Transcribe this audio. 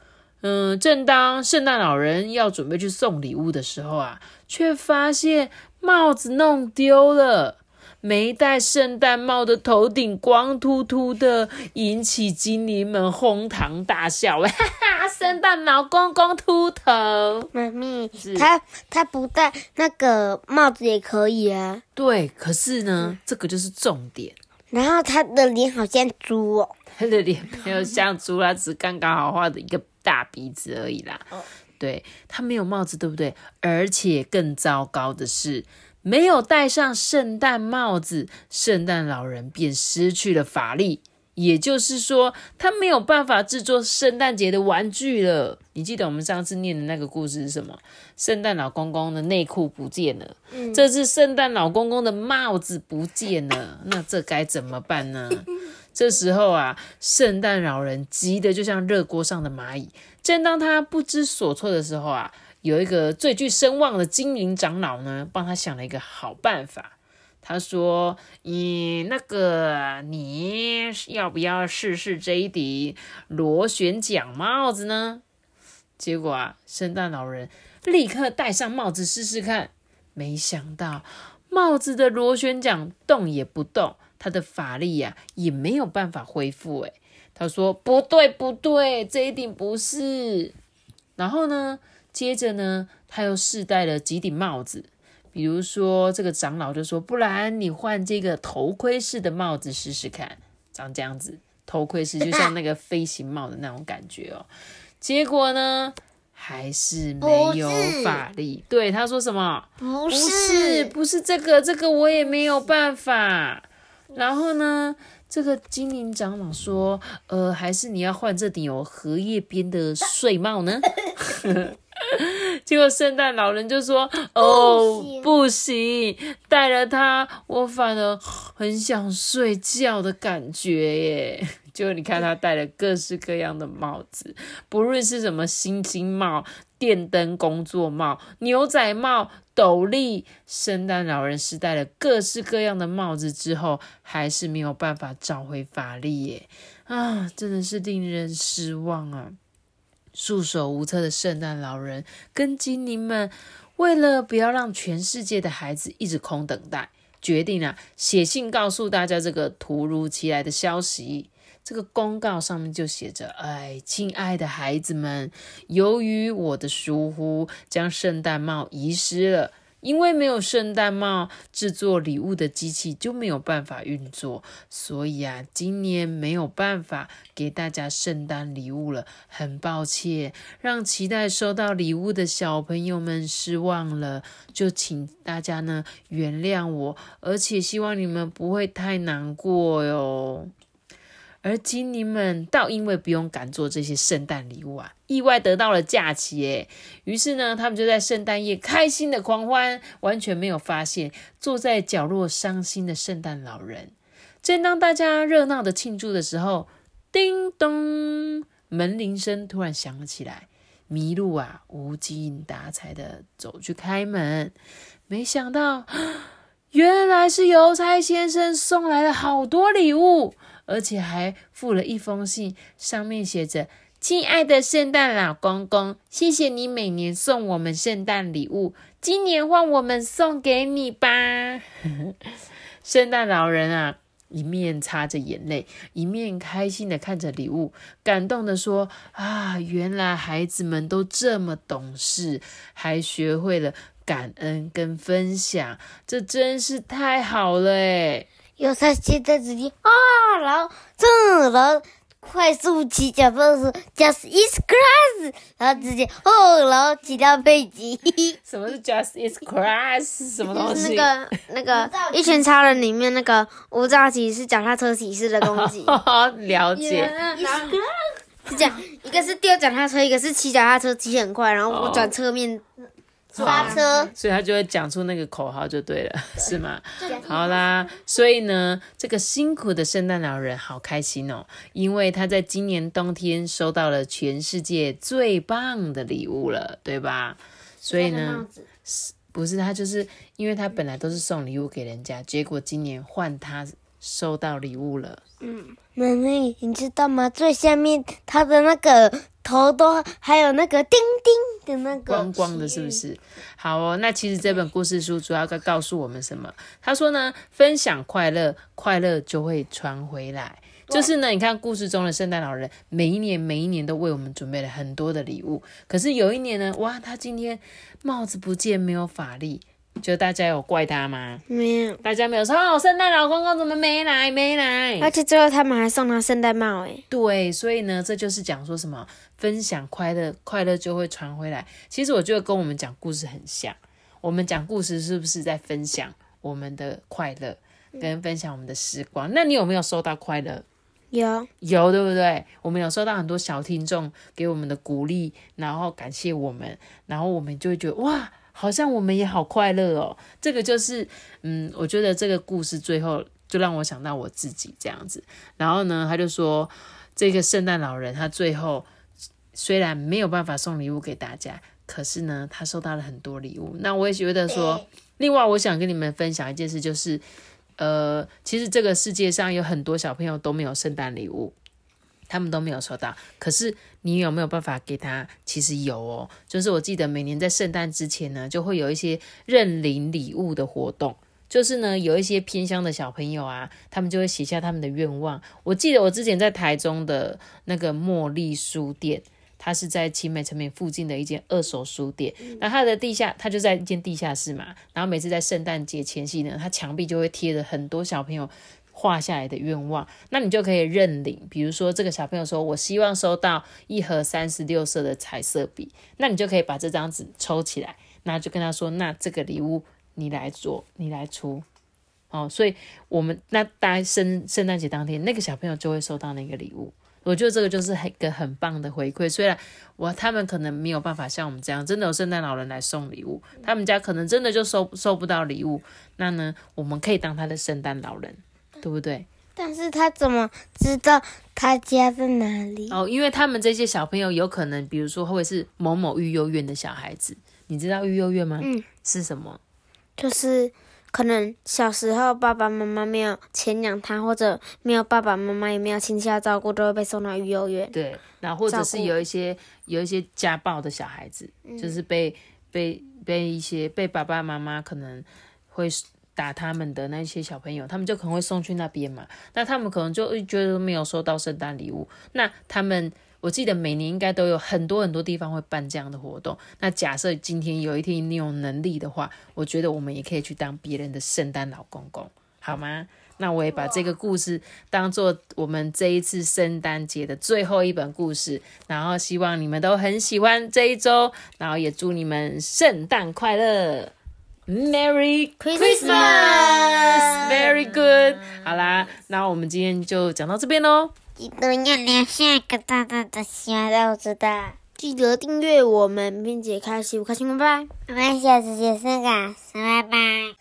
嗯，正当圣诞老人要准备去送礼物的时候啊，却发现帽子弄丢了。没戴圣诞帽的头顶光秃秃的，引起精灵们哄堂大笑。圣诞老公公秃头。妈咪，他他不戴那个帽子也可以啊。对，可是呢，这个就是重点。然后他的脸好像猪哦，他的脸没有像猪啦，只刚刚好画的一个大鼻子而已啦。对他没有帽子，对不对？而且更糟糕的是，没有戴上圣诞帽子，圣诞老人便失去了法力。也就是说，他没有办法制作圣诞节的玩具了。你记得我们上次念的那个故事是什么？圣诞老公公的内裤不见了，这次圣诞老公公的帽子不见了，那这该怎么办呢？这时候啊，圣诞老人急得就像热锅上的蚂蚁。正当他不知所措的时候啊，有一个最具声望的精灵长老呢，帮他想了一个好办法。他说：“你那个，你要不要试试这一顶螺旋桨帽子呢？”结果啊，圣诞老人立刻戴上帽子试试看。没想到帽子的螺旋桨动也不动，他的法力呀、也没有办法恢复。诶，他说：“不对，不对，这一顶不是。”然后呢，接着呢，他又试戴了几顶帽子。比如说，这个长老就说：“不然你换这个头盔式的帽子试试看，长这样子，头盔式就像那个飞行帽的那种感觉哦。”结果呢，还是没有法力。对，他说什么？不不是，不是这个，这个我也没有办法。然后呢，这个精灵长老说：“呃，还是你要换这顶有荷叶边的睡帽呢？” 结果圣诞老人就说：“哦，不行，戴了它，我反而很想睡觉的感觉耶。”就你看他戴了各式各样的帽子，不论是什么星星帽、电灯工作帽、牛仔帽、斗笠，圣诞老人是戴了各式各样的帽子之后，还是没有办法找回法力耶！啊，真的是令人失望啊！束手无策的圣诞老人跟精灵们，为了不要让全世界的孩子一直空等待，决定啊写信告诉大家这个突如其来的消息。这个公告上面就写着：“哎，亲爱的孩子们，由于我的疏忽，将圣诞帽遗失了。因为没有圣诞帽，制作礼物的机器就没有办法运作，所以啊，今年没有办法给大家圣诞礼物了，很抱歉，让期待收到礼物的小朋友们失望了，就请大家呢原谅我，而且希望你们不会太难过哟。而精灵们倒因为不用赶做这些圣诞礼物啊，意外得到了假期耶。于是呢，他们就在圣诞夜开心的狂欢，完全没有发现坐在角落伤心的圣诞老人。正当大家热闹的庆祝的时候，叮咚，门铃声突然响了起来。麋鹿啊，无精打采的走去开门，没想到，原来是邮差先生送来了好多礼物。而且还附了一封信，上面写着：“亲爱的圣诞老公公，谢谢你每年送我们圣诞礼物，今年换我们送给你吧。”圣诞老人啊，一面擦着眼泪，一面开心的看着礼物，感动的说：“啊，原来孩子们都这么懂事，还学会了感恩跟分享，这真是太好了诶有他现在直接啊，然后这，然后快速骑脚踏车，just is crash，然后直接哦，然后骑到飞机。什么是 just is crash？什么东西？那个那个一群超人里面那个无照骑是脚踏车骑士的攻击。了解。是这样，一个是丢脚踏车，一个是骑脚踏车骑很快，然后我转侧面。刹车，所以他就会讲出那个口号就对了，是吗？好啦，所以呢，这个辛苦的圣诞老人好开心哦，因为他在今年冬天收到了全世界最棒的礼物了，对吧？所以呢，是不是他就是因为他本来都是送礼物给人家，结果今年换他收到礼物了。嗯，妹妹，你知道吗？最下面他的那个。头都还有那个叮叮的那个光光的，是不是？好哦，那其实这本故事书主要在告诉我们什么？他说呢，分享快乐，快乐就会传回来。就是呢，你看故事中的圣诞老人，每一年每一年都为我们准备了很多的礼物。可是有一年呢，哇，他今天帽子不见，没有法力。就大家有怪他吗？没有，大家没有说哦，圣诞老公公怎么没来？没来。而且最后他们还送他圣诞帽，诶。对，所以呢，这就是讲说什么分享快乐，快乐就会传回来。其实我觉得跟我们讲故事很像。我们讲故事是不是在分享我们的快乐，跟分享我们的时光？那你有没有收到快乐？有，有，对不对？我们有收到很多小听众给我们的鼓励，然后感谢我们，然后我们就会觉得哇。好像我们也好快乐哦，这个就是，嗯，我觉得这个故事最后就让我想到我自己这样子。然后呢，他就说，这个圣诞老人他最后虽然没有办法送礼物给大家，可是呢，他收到了很多礼物。那我也觉得说，另外我想跟你们分享一件事，就是，呃，其实这个世界上有很多小朋友都没有圣诞礼物。他们都没有收到，可是你有没有办法给他？其实有哦，就是我记得每年在圣诞之前呢，就会有一些认领礼物的活动，就是呢有一些偏乡的小朋友啊，他们就会写下他们的愿望。我记得我之前在台中的那个茉莉书店，它是在青美成品附近的一间二手书店，那它的地下，它就在一间地下室嘛，然后每次在圣诞节前夕呢，它墙壁就会贴着很多小朋友。画下来的愿望，那你就可以认领。比如说，这个小朋友说：“我希望收到一盒三十六色的彩色笔。”那你就可以把这张纸抽起来，那就跟他说：“那这个礼物你来做，你来出。”哦，所以我们那大概圣圣诞节当天，那个小朋友就会收到那个礼物。我觉得这个就是一个很棒的回馈。虽然我他们可能没有办法像我们这样，真的有圣诞老人来送礼物，他们家可能真的就收收不到礼物。那呢，我们可以当他的圣诞老人。对不对？但是他怎么知道他家在哪里？哦，因为他们这些小朋友有可能，比如说会是某某育幼院的小孩子，你知道育幼院吗？嗯，是什么？就是可能小时候爸爸妈妈没有钱养他，或者没有爸爸妈妈也没有亲戚要照顾，都会被送到育幼院。对，然后或者是有一些有一些家暴的小孩子，就是被被被一些被爸爸妈妈可能会。打他们的那些小朋友，他们就可能会送去那边嘛。那他们可能就觉得没有收到圣诞礼物。那他们我记得每年应该都有很多很多地方会办这样的活动。那假设今天有一天你有能力的话，我觉得我们也可以去当别人的圣诞老公公，好吗？那我也把这个故事当做我们这一次圣诞节的最后一本故事，然后希望你们都很喜欢这一周，然后也祝你们圣诞快乐，Merry Christmas，Very good。好啦，那我们今天就讲到这边喽。记得要留下一个大大的小豆子的，记得订阅我们，并且开启五颗星，拜拜。我们下次见，三个，拜拜。